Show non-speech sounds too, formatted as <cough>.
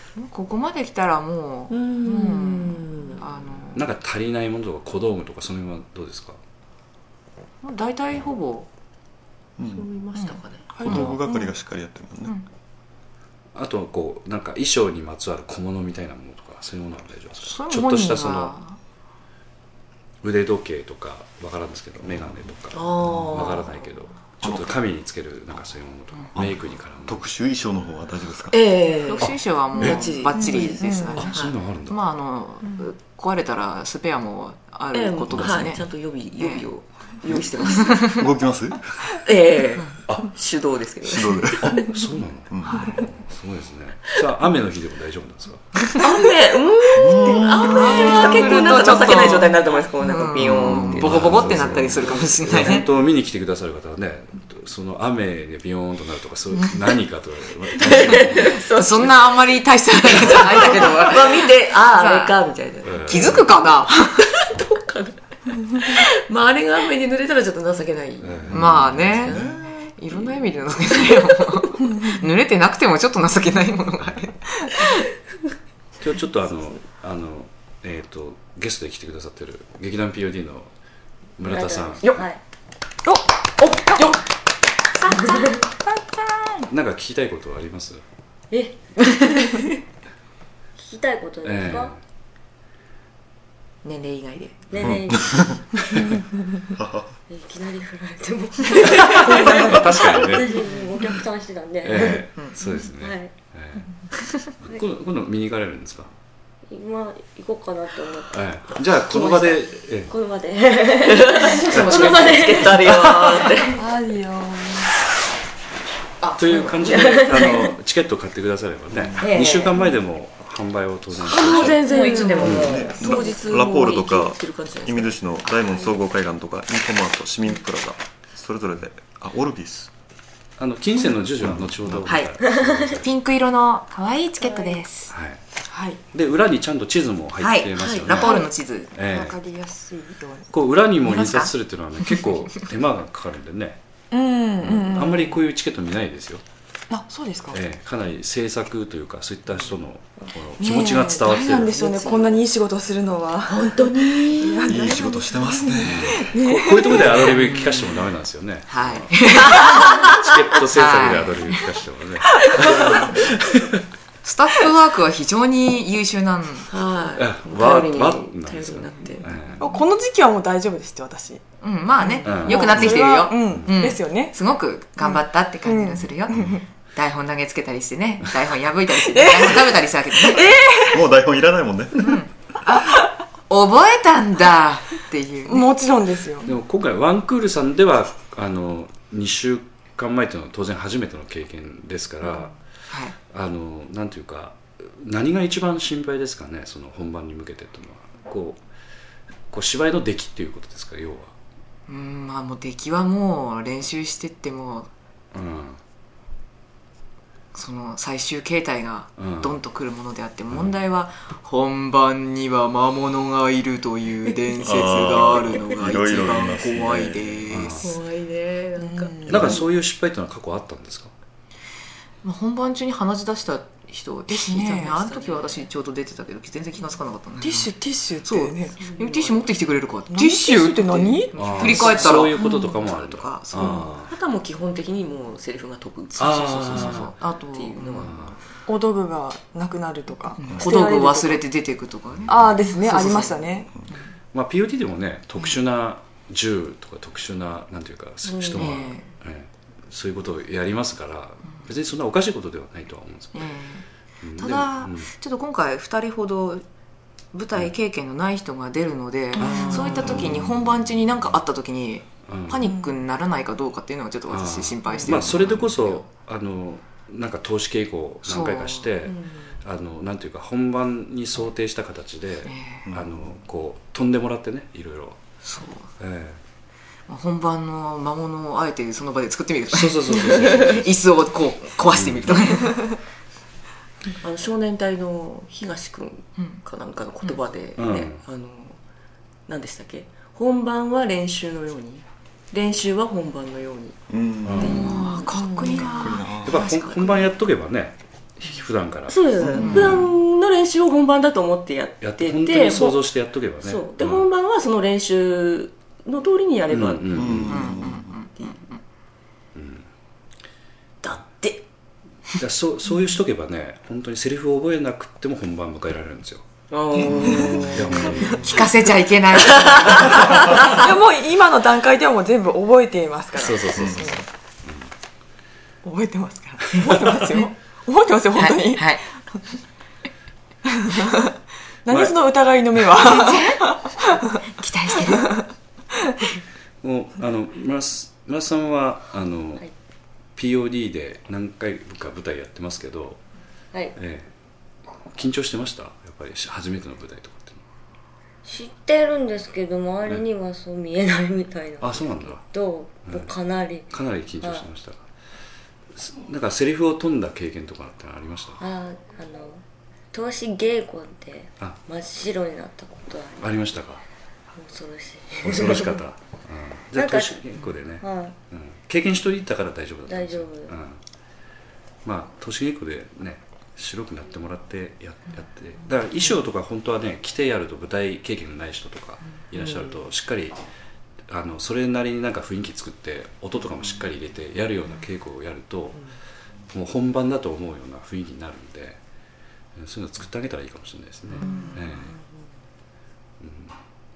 ここまで来たらもううん。あなのんか足りないものとか小道具とかその辺はどうですかもう大体ほぼうそう思んいましたかね、は大道具係がしっかりやってるもんうね、んあとはこうなんか衣装にまつわる小物みたいなものとかそういうものは大丈夫ですそかれちょっ本とし人たそのは腕時計とかわからんですけど眼鏡とかわからないけどちょっと髪につけるなんかそういうものとかあメイクに絡む特殊衣装の方は大丈夫ですかええ六州賞はもうあえバッチリですねうんあそういうのあるんだ、まああの、ん壊れたらスペアもあええることですはねい、ちゃんと予備予備を用意してます。動きます <laughs> ええ手動ですけどね。手動で、あそうなのうん、すごいですねじゃあ雨の日でも大丈夫なんですか雨、うん、雨は結構なんか情けない状態になると思います。こうなんかビヨーンっていう。ボコボコってなったりするかもしれない本ね当見に来てくださる方はねその雨でビヨーンとなるとかそういう何かとそ <laughs> うそんなあんまり大したことじゃないんだけどまあ見て、ああ、あれか、みたいな。気づくかな <laughs> まああれが雨に濡れたらちょっと情けない。まあねいろんな意味で情けないよ <laughs> 濡れてなくてもちょっと情けないものがある今日ちょっとあのあのえっ、とゲストで来てくださってる劇団 POD の村田さんよはい。お、お、よ。なんか聞きたいことはありますえ聞きたいことですか、年齢以外でねえねえ <laughs> いきなり振られても確かに <laughs> ね、私もお客さんしてたんで、ええそうですね、はいええ今度今度見に行かれるんですか、今行こうかなって思ってええじゃあこの場で、えこの場 <laughs> でこの場チケでットあるよーって。あるよ。えという感じであのチケットを買ってくださればね、ええ2週間前でも販売を当然してもうらっしゃる全然。もういつでも当日もラポールとか行ってる感じじゃないですか射水市の大門総合会館とかインコマート市民プラザそれぞれであオルビスあの金銭の授受は後ほど、はいピンク色の可愛いチケットですはいはい。で裏にちゃんと地図もは入っい、てますよね、ラポールの地図ええりやすいよこう裏にも印刷するっていうのはね結構手間がかかるんでね、うに。うん、うん、あんまりこういうチケット見ないですよ、あ、そうですか。ええかなり制作というかそういった人のこの気持ちが伝わってる、ねえ大変なんでしょうね。こんなにいい仕事するのは。本当に。いい仕事してますねここういうところでアドリブ聞かしてもダメなんですよ <laughs> ねはいチケット制作でアドリブ聞かしてもねスタッフワークは非常に優秀なんはい。えわ頼りに、わ頼なんですりよになって。ええこの時期はもう大丈夫ですって私うんまあね、うんよくなってきてるもうよそれ、はうんうんですよねすごく頑張ったって感じがするよ、台本投げつけたりして <laughs> ね台本破いたりして、台本食べたりしたわけでね、もう台本いらないもんね。覚えたんだっていう、ね、もちろんですよでも今回ワンクールさんではあの2週間前というのは当然初めての経験ですから、はいあのなんていうか何が一番心配ですかねその本番に向けてというのはこうこう芝居の出来っていうことですか要は、うんまあもう出来はもう練習してってもうんその最終形態がうんドンとくるものであって、問題は本番には魔物がいるという伝説があるのがあー一いろいろい番ますね怖いです怖いね、なんか。なんかそういう失敗っていうのは過去あったんですか、まあ本番中に鼻血出した人ティッシュいたねねえあの時は私ちょうど出てたけど全然気がつかなかったねティッシュティッシュそうってねティッシュ持ってきてくれるかティ何ッシュティッシュってあー振り返ったらそういうこととかもあるとかそうああとはもう基本的にもうセリフが飛ぶ。あーそうそうそうあとっていうのは。お道具がなくなるとか小道具忘れて出てくとかねああですねそうそうそうありましたねまあ、POD でもね特殊な銃とか特殊ななんていうかす人が、えええそういうことをやりますから別にそんなおかしいことではないとは思うんですけえええど、うんただ、でもちょっと今回2人ほど舞台経験のない人が出るので、そういった時に本番中に何かあった時にうんうんパニックにならないかどうかっていうのはちょっと私心配してるまあ、それでこそあのなんか投資傾向を何回かして、あのなんていうか本番に想定した形で、ええあのこう飛んでもらってねいろいろ、そうえまあ本番の魔物をあえてその場で作ってみるえとかそうそうそうそうそう椅子をこう壊してみるとかね、あの少年隊の東くんかなんかの言葉でね、あの何でしたっけ本番は練習のように練習は本番のようにうん。かっあかっこいいこいいななやっぱ本本番やっとけばね普段からそうです、うん普段の練習を本番だと思ってやっててやって本当に想像してやっとけばねそうで、ん本番はその練習の通りにやれば、うんうんううんん。だってだからそうそういうしとけばね本当にセリフを覚えなくても本番迎えられるんですよいや本当に聞かせちゃいけないいやもう今の段階ではもう全部覚えていますからそうそうそうそう覚えてますから覚えてますよ覚えてますよ本当はい、にはい、何その疑いの目は期待してるもうあの村瀬村瀬さんはあの、はい POD で何回か舞台やってますけど、はいええ緊張してましたやっぱりし初めての舞台とかっていう知ってるんですけど周りにはそう見えないみたいのはなあそうなんだともうかなりかなり緊張してましたすなんかセリフを飛んだ経験とかってありましたああの投資稽古であ真っ白になったことあありましたかる恐ろしい恐ろしかった、うん、じゃなあんか投資結構でね、 <laughs> <laughs> はいうん経験しといたから大丈夫だったんですよ大丈う夫ん、まあ年稽古でね白くなってもらってややってだから衣装とか本当はね着てやると舞台経験のない人とかいらっしゃるとしっかりあのそれなりになんか雰囲気作って音とかもしっかり入れてやるような稽古をやるともう本番だと思うような雰囲気になるんでうんそういうの作ってあげたらいいかもしれないですね、